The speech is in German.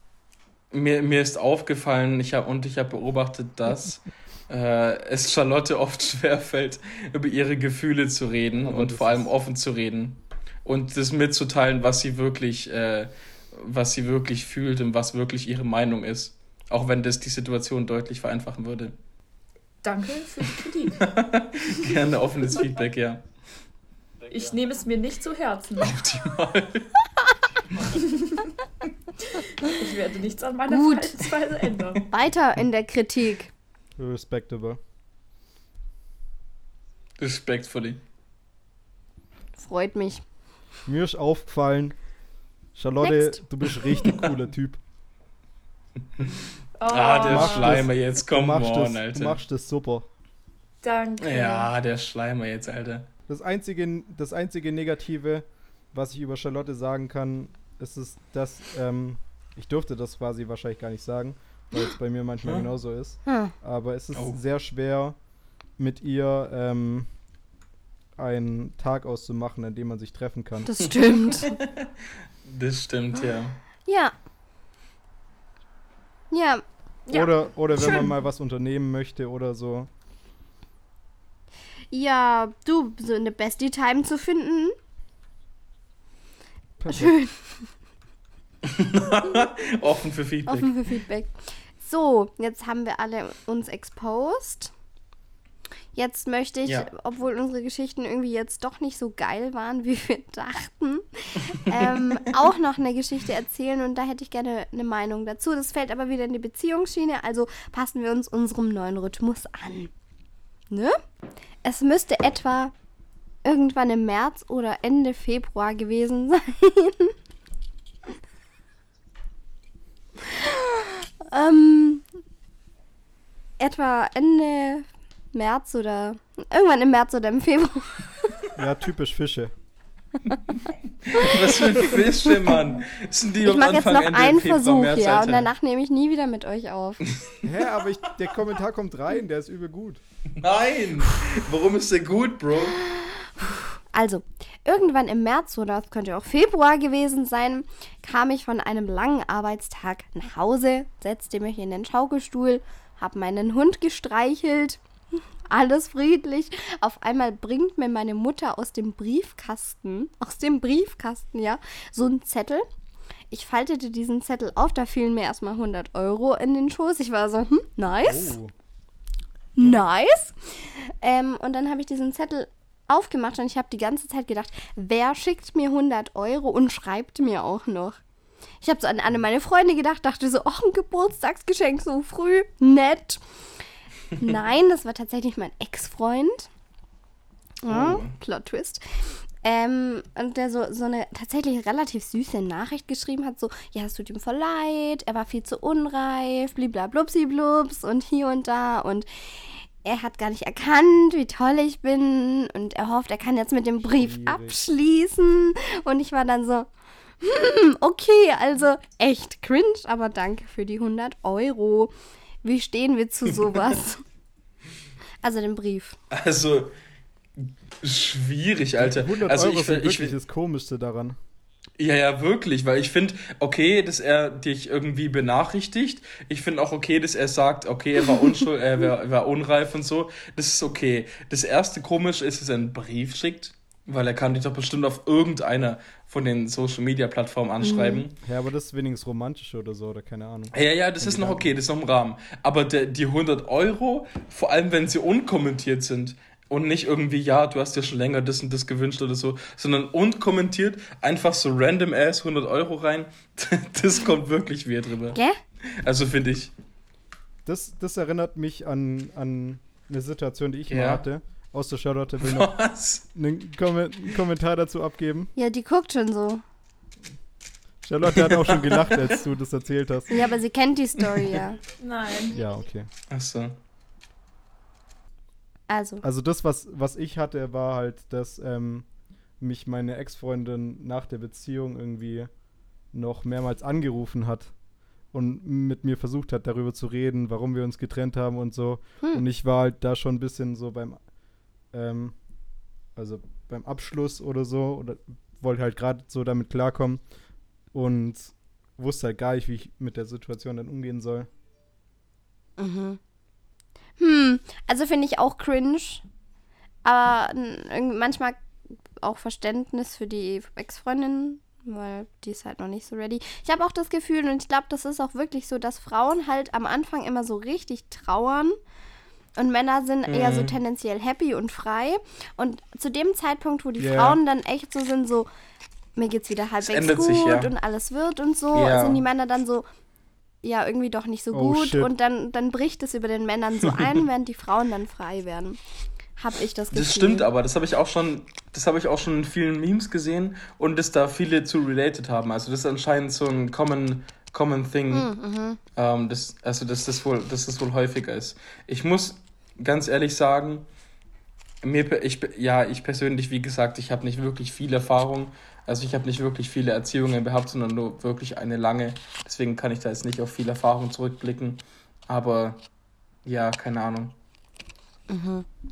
mir, mir ist aufgefallen, ich hab, und ich habe beobachtet, dass äh, es Charlotte oft schwerfällt, über ihre Gefühle zu reden Aber und vor allem offen zu reden und das mitzuteilen, was sie wirklich, äh, was sie wirklich fühlt und was wirklich ihre Meinung ist. Auch wenn das die Situation deutlich vereinfachen würde. Danke für die Kritik. Gerne offenes Feedback, ja. Ich nehme es mir nicht zu Herzen. Optimal. Ich werde nichts an meiner Gut. Verhaltensweise ändern. Weiter in der Kritik. Respectable. Respectfully. Freut mich. Mir ist aufgefallen, Charlotte, Next. du bist richtig cooler Typ. Ah, der Schleimer jetzt, Du komm machst, on, das, Alter. du machst das super. Danke. Ja, der Schleimer jetzt, Alter. Das einzige, das einzige Negative, was ich über Charlotte sagen kann, ist es, dass ähm, ich durfte das quasi wahrscheinlich gar nicht sagen, weil es bei mir manchmal Hm. genauso ist. Hm. Aber es ist Oh. sehr schwer, mit ihr ähm, einen Tag auszumachen, an dem man sich treffen kann. Das stimmt. Das stimmt, ja. ja, Ja, Ja, Oder, oder wenn man mal was unternehmen möchte oder so. Ja, du, so eine Bestie-Time zu finden. Perfekt. Schön. Offen für Feedback. Offen für Feedback. So, jetzt haben wir alle uns exposed. Jetzt möchte ich, Ja. obwohl unsere Geschichten irgendwie jetzt doch nicht so geil waren, wie wir dachten, ähm, auch noch eine Geschichte erzählen und da hätte ich gerne eine Meinung dazu. Das fällt aber wieder in die Beziehungsschiene, also passen wir uns unserem neuen Rhythmus an. Ne? Es müsste etwa irgendwann im März oder Ende Februar gewesen sein. ähm, etwa Ende März oder irgendwann im März oder im Februar. Ja, typisch Fische. Was für Fische, Mann. Sind die Ich mache jetzt noch Ende einen Februar, Versuch, März, ja, und danach nehme ich nie wieder mit euch auf. Hä, aber ich, der Kommentar kommt rein, der ist übel gut. Nein! Warum ist der gut, Bro? Also, irgendwann im März oder es könnte auch Februar gewesen sein, kam ich von einem langen Arbeitstag nach Hause, setzte mich in den Schaukelstuhl, habe meinen Hund gestreichelt, alles friedlich. Auf einmal bringt mir meine Mutter aus dem Briefkasten, aus dem Briefkasten, ja, so einen Zettel. Ich faltete diesen Zettel auf, da fielen mir erstmal 100 Euro in den Schoß. Ich war so, hm, nice Oh. nice. Ähm, und dann habe ich diesen Zettel aufgemacht und ich habe die ganze Zeit gedacht, wer schickt mir 100 Euro und schreibt mir auch noch? Ich habe so an alle meine Freunde gedacht, dachte so, ach, ein Geburtstagsgeschenk so früh, nett. Nein, das war tatsächlich mein Ex-Freund. Ja, Oh. Plot Twist. Ähm, und der so, so eine tatsächlich relativ süße Nachricht geschrieben hat, so, ja, es tut ihm voll leid, er war viel zu unreif, bliblablupsi-blubs und hier und da und er hat gar nicht erkannt, wie toll ich bin und er hofft, er kann jetzt mit dem Brief Schwierig. abschließen und ich war dann so, hm, okay, also echt cringe, aber danke für die 100 Euro. Wie stehen wir zu sowas? also den Brief. Also, schwierig, Alter. 100 also Euro ich, ich, wirklich das Komischste daran. Ja, ja, wirklich, weil ich finde, okay, dass er dich irgendwie benachrichtigt. Ich finde auch okay, dass er sagt, okay, er war unschuld, er war, er war unreif und so. Das ist okay. Das erste komisch ist, dass er einen Brief schickt, weil er kann dich doch bestimmt auf irgendeiner von den Social Media Plattformen anschreiben. Ja, aber das ist wenigstens romantisch oder so, oder keine Ahnung. Ja, ja, das ist noch okay, das ist noch im Rahmen. Aber der, die 100 Euro, vor allem wenn sie unkommentiert sind und nicht irgendwie, ja, du hast dir schon länger das und das gewünscht oder so, sondern unkommentiert einfach so random ass 100 Euro rein, das kommt wirklich weird drüber. Gell? Also finde ich. Das, das erinnert mich an, an eine Situation, die ich mal Ja. hatte. Aus der Charlotte will noch Was? einen, Kom einen Kommentar dazu abgeben. Ja, die guckt schon so. Charlotte hat auch schon gelacht, als du das erzählt hast. Ja, aber sie kennt die Story ja. Nein. Ja, okay. Achso. Also, Also das, was, was ich hatte, war halt, dass ähm, mich meine Ex-Freundin nach der Beziehung irgendwie noch mehrmals angerufen hat und mit mir versucht hat, darüber zu reden, warum wir uns getrennt haben und so. Hm. Und ich war halt da schon ein bisschen so beim, ähm, also beim Abschluss oder so, oder wollte halt gerade so damit klarkommen und wusste halt gar nicht, wie ich mit der Situation dann umgehen soll. mhm. Hm, also finde ich auch cringe. Aber manchmal auch Verständnis für die Ex-Freundin, weil die ist halt noch nicht so ready. Ich habe auch das Gefühl, und ich glaube, das ist auch wirklich so, dass Frauen halt am Anfang immer so richtig trauern. Und Männer sind eher so Mhm. tendenziell happy und frei. Und zu dem Zeitpunkt, wo die Ja. Frauen dann echt so sind, so, mir geht's wieder halbwegs gut sich, ja. und alles wird und so, Ja. sind die Männer dann so, ja, irgendwie doch nicht so Oh, gut. shit. Und dann, dann bricht es über den Männern so ein, während die Frauen dann frei werden. Hab ich das Gefühl. Das stimmt aber, das habe ich auch schon, das habe ich auch schon in vielen Memes gesehen und dass da viele zu related haben. Also das ist anscheinend so ein common, common thing. Mhm, Ähm, das, also dass das wohl, dass das wohl häufiger ist. Ich muss ganz ehrlich sagen, mir, ich, ja, ich persönlich, wie gesagt, ich habe nicht wirklich viel Erfahrung. Also ich habe nicht wirklich viele Erziehungen gehabt, sondern nur wirklich eine lange. Deswegen kann ich da jetzt nicht auf viel Erfahrung zurückblicken. Aber ja, keine Ahnung.